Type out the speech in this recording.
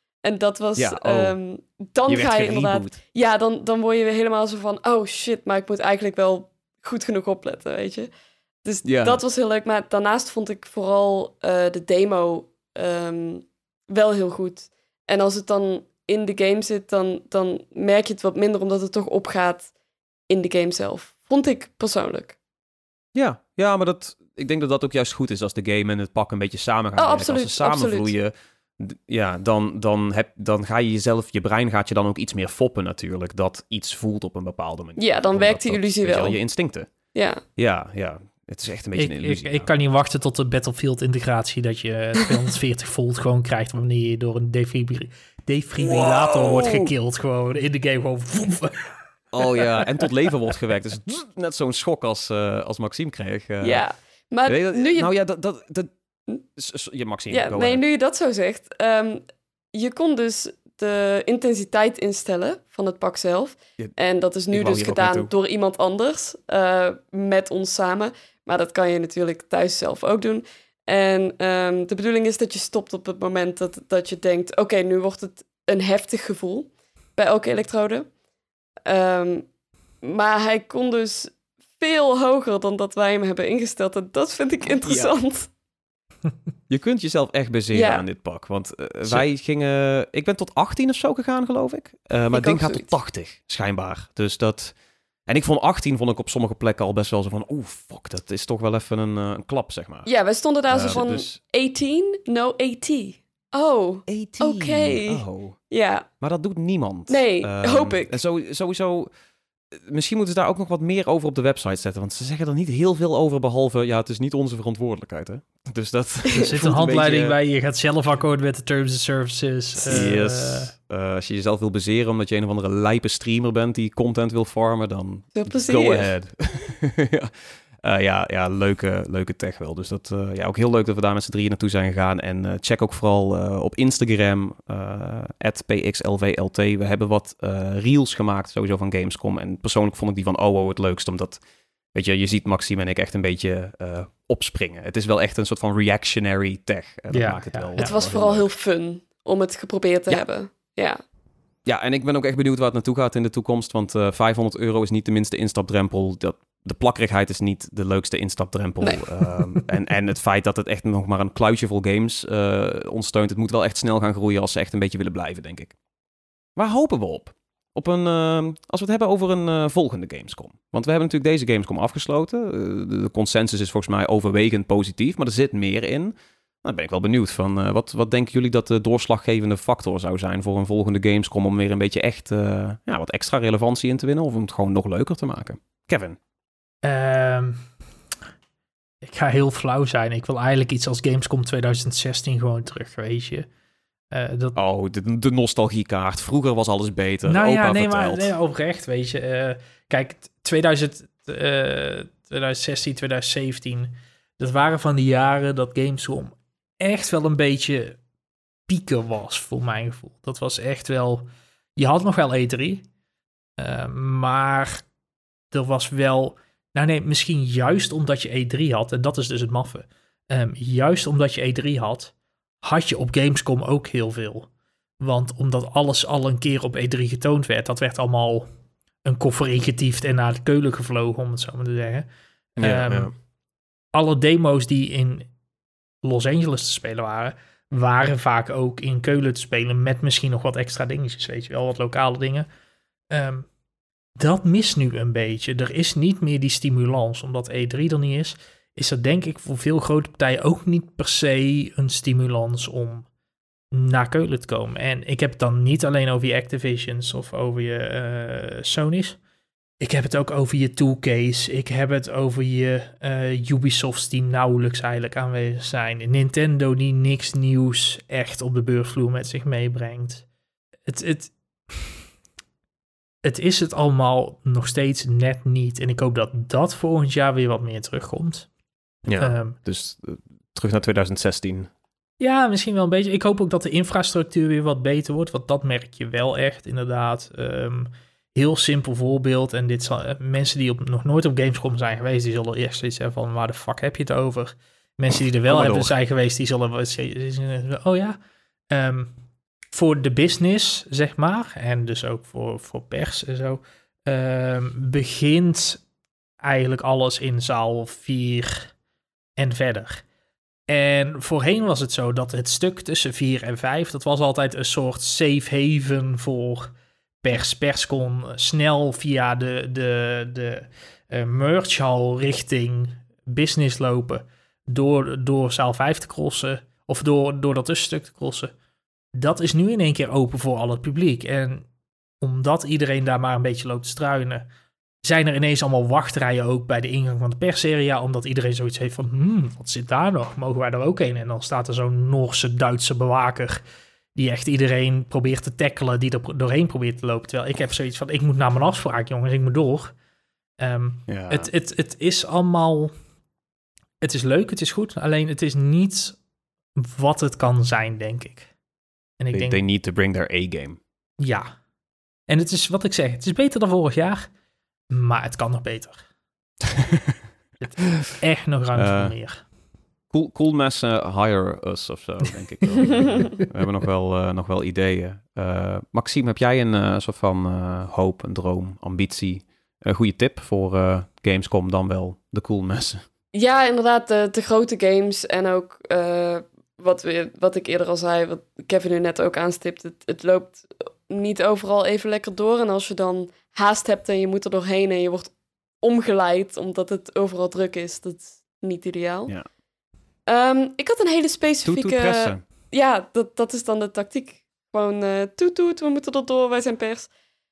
En dat was... Ja, oh. ehm, dan je ga je inderdaad... Ja, dan, dan word je weer helemaal zo van... Oh shit, maar ik moet eigenlijk wel goed genoeg opletten, weet je. Dus Ja. dat was heel leuk. Maar daarnaast vond ik vooral eh, de demo ehm, wel heel goed. En als het dan in de game zit, dan, dan merk je het wat minder... omdat het toch opgaat in de game zelf. Vond ik persoonlijk. Ja, ja, maar dat, ik denk dat dat ook juist goed is als de game en het pak een beetje samen gaan Oh, absoluut, als ze samen absoluut. vloeien, d- ja, dan, dan, heb, dan ga je jezelf, je brein gaat je dan ook iets meer foppen natuurlijk, dat iets voelt op een bepaalde manier. Ja, dan Omdat werkt die dat, illusie weet je wel. Je instincten. Ja, Ja, ja. Het is echt een beetje Ik, een ik, illusie. ik kan niet wachten tot de Battlefield integratie dat je 240 volt gewoon krijgt wanneer je door een defibri- defibrillator Wow. wordt gekild. Gewoon in de game gewoon. Oh ja, en tot leven wordt gewekt. Dus net zo'n schok als, eh, als Maxime kreeg. eh. ja. Maar je, nu je Nou ja, dat... dat, dat je Maxime, Ja, nee, ahead. nu je dat zo zegt. ehm, je kon dus de intensiteit instellen van het pak zelf. Ja, en dat is nu dus gedaan door iemand anders eh, met ons samen. Maar dat kan je natuurlijk thuis zelf ook doen. En ehm, de bedoeling is dat je stopt op het moment dat, dat je denkt... oké, nu wordt het een heftig gevoel bij elke elektrode. Ehm, maar hij kon dus veel hoger dan dat wij hem hebben ingesteld. En dat vind ik interessant. Je kunt jezelf echt baseren Ja. aan dit pak. Want eh, wij gingen... Ik ben tot 18 of zo gegaan, geloof ik. Eh, maar Ik het ding gaat tot zoiets. 80, schijnbaar. Dus dat... En ik vond 18 vond ik op sommige plekken al best wel zo van... Oeh, fuck, dat is toch wel even een, eh, een klap, zeg maar. Ja, wij stonden daar zo Eh, van dus 18? No, 80. Oh, 18. Oké. Oh. ja. Maar dat doet niemand. Nee, Ehm, hoop ik. En zo, sowieso... Misschien moeten ze daar ook nog wat meer over op de website zetten. Want ze zeggen er niet heel veel over, behalve... Ja, het is niet onze verantwoordelijkheid, hè. Dus dat... Er zit een handleiding bij. Je gaat zelf akkoord met de terms and services. eh, Yes. Eh, als je jezelf wil baseren omdat je een of andere lijpe streamer bent die content wil farmen, dan Veel plezier. go ahead. ja. Eh, ja, ja leuke, leuke tech wel. Dus dat, eh, ja, ook heel leuk dat we daar met z'n drieën naartoe zijn gegaan. En eh, check ook vooral eh, op Instagram, eh @pxlvlt. We hebben wat eh, reels gemaakt sowieso van Gamescom. En persoonlijk vond ik die van OO het leukst, omdat... Weet je, je ziet Maxime en ik echt een beetje eh, opspringen. Het is wel echt een soort van reactionary tech. Dat Ja, maakt het ja, wel. ja. Het wel was vooral heel fun om het geprobeerd te Ja. hebben. Ja. Ja, en ik ben ook echt benieuwd waar het naartoe gaat in de toekomst. Want eh 500 euro is niet de minste instapdrempel. Dat, de plakkerigheid is niet de leukste instapdrempel. Nee. Ehm, en, en het feit dat het echt nog maar een kluitje vol games ondersteunt. Het moet wel echt snel gaan groeien als ze echt een beetje willen blijven, denk ik. Waar hopen we op? Op een, ehm, als we het hebben over een eh, volgende Gamescom. Want we hebben natuurlijk deze Gamescom afgesloten. Eh, de, de consensus is volgens mij overwegend positief, maar er zit meer in. Nou, dan ben ik wel benieuwd van wat, wat denken jullie dat de doorslaggevende factor zou zijn voor een volgende Gamescom om weer een beetje echt ja, wat extra relevantie in te winnen of om het gewoon nog leuker te maken? Kevin. Ehm, ik ga heel flauw zijn. Ik wil eigenlijk iets als Gamescom 2016 gewoon terug, weet je. Eh, dat, Oh, de, de nostalgiekaart. Vroeger was alles beter. nou Opa ja, nee, maar nee, oprecht, weet je. Eh, kijk, 2000, eh, 2016, 2017, dat waren van die jaren dat Gamescom echt wel een beetje pieken was, voor mijn gevoel. Dat was echt wel... Je had nog wel E3, eh, maar er was wel... Nou nee, misschien juist omdat je E3 had, en dat is dus het maffe. Ehm, juist omdat je E3 had, had je op Gamescom ook heel veel. Want omdat alles al een keer op E3 getoond werd, dat werd allemaal een koffer ingetiefd en naar de keulen gevlogen, om het zo maar te zeggen. Ja, Ehm, ja. Alle demo's die in Los Angeles te spelen waren, waren vaak ook in Keulen te spelen met misschien nog wat extra dingetjes, weet je wel, wat lokale dingen. Ehm, dat mist nu een beetje. Er is niet meer die stimulans, omdat E3 er niet is, is er denk ik voor veel grote partijen ook niet per se een stimulans om naar Keulen te komen. En ik heb het dan niet alleen over je Activisions of over je eh, Sony's. Ik heb het ook over je 2K's. Ik heb het over je eh, Ubisofts die nauwelijks eigenlijk aanwezig zijn. Nintendo die niks nieuws echt op de beursvloer met zich meebrengt. Het, het, het is het allemaal nog steeds net niet. En ik hoop dat dat volgend jaar weer wat meer terugkomt. ja. Ehm, dus eh, terug naar 2016. ja, misschien wel een beetje. Ik hoop ook dat de infrastructuur weer wat beter wordt, want dat merk je wel echt, inderdaad. Ehm, heel simpel voorbeeld. En dit zal, eh, mensen die op, nog nooit op Gamescom zijn geweest, die zullen eerst zoiets hebben van, waar de fuck heb je het over? Mensen die er wel hebben door. zijn geweest, die zullen oh ja. Ehm, voor de business, zeg maar, en dus ook voor, voor pers en zo, ehm, begint eigenlijk alles in zaal 4 en verder. En voorheen was het zo dat het stuk tussen 4 en 5, dat was altijd een soort safe haven voor pers. Pers kon snel via de, de, de eh, merch hall richting business lopen door, door zaal 5 te crossen of door, door dat tussenstuk te crossen. Dat is nu in één keer open voor al het publiek. En omdat iedereen daar maar een beetje loopt te struinen, zijn er ineens allemaal wachtrijen ook bij de ingang van de persseria, omdat iedereen zoiets heeft van, hmm, wat zit daar nog? Mogen wij er ook heen? En dan staat er zo'n Noorse Duitse bewaker die echt iedereen probeert te tackelen, die er doorheen probeert te lopen. Terwijl ik heb zoiets van, ik moet naar mijn afspraak, jongens, ik moet door. Ehm, Ja. het, het, het is allemaal, het is leuk, het is goed, alleen het is niet wat het kan zijn, denk ik. En ik they, denk, they need to bring their A-game. ja. En het is wat ik zeg, het is beter dan vorig jaar, maar het kan nog beter. Echt nog ruimte Eh, voor meer. Cool, cool mensen hire us of zo, denk ik wel. We hebben nog wel, eh, nog wel ideeën. Eh, Maxime, heb jij een eh, soort van eh, hoop, een droom, ambitie? Een goede tip voor eh, Gamescom dan wel de cool messen? Ja, inderdaad, de, de grote games en ook eh, wat, we, wat ik eerder al zei, wat Kevin nu net ook aanstipt, het, het loopt niet overal even lekker door. En als je dan haast hebt en je moet er doorheen en je wordt omgeleid omdat het overal druk is, dat is niet ideaal. Ja. Ehm, ik had een hele specifieke... toet. Ja, dat, dat is dan de tactiek. Gewoon eh toet toet, we moeten er door, wij zijn pers.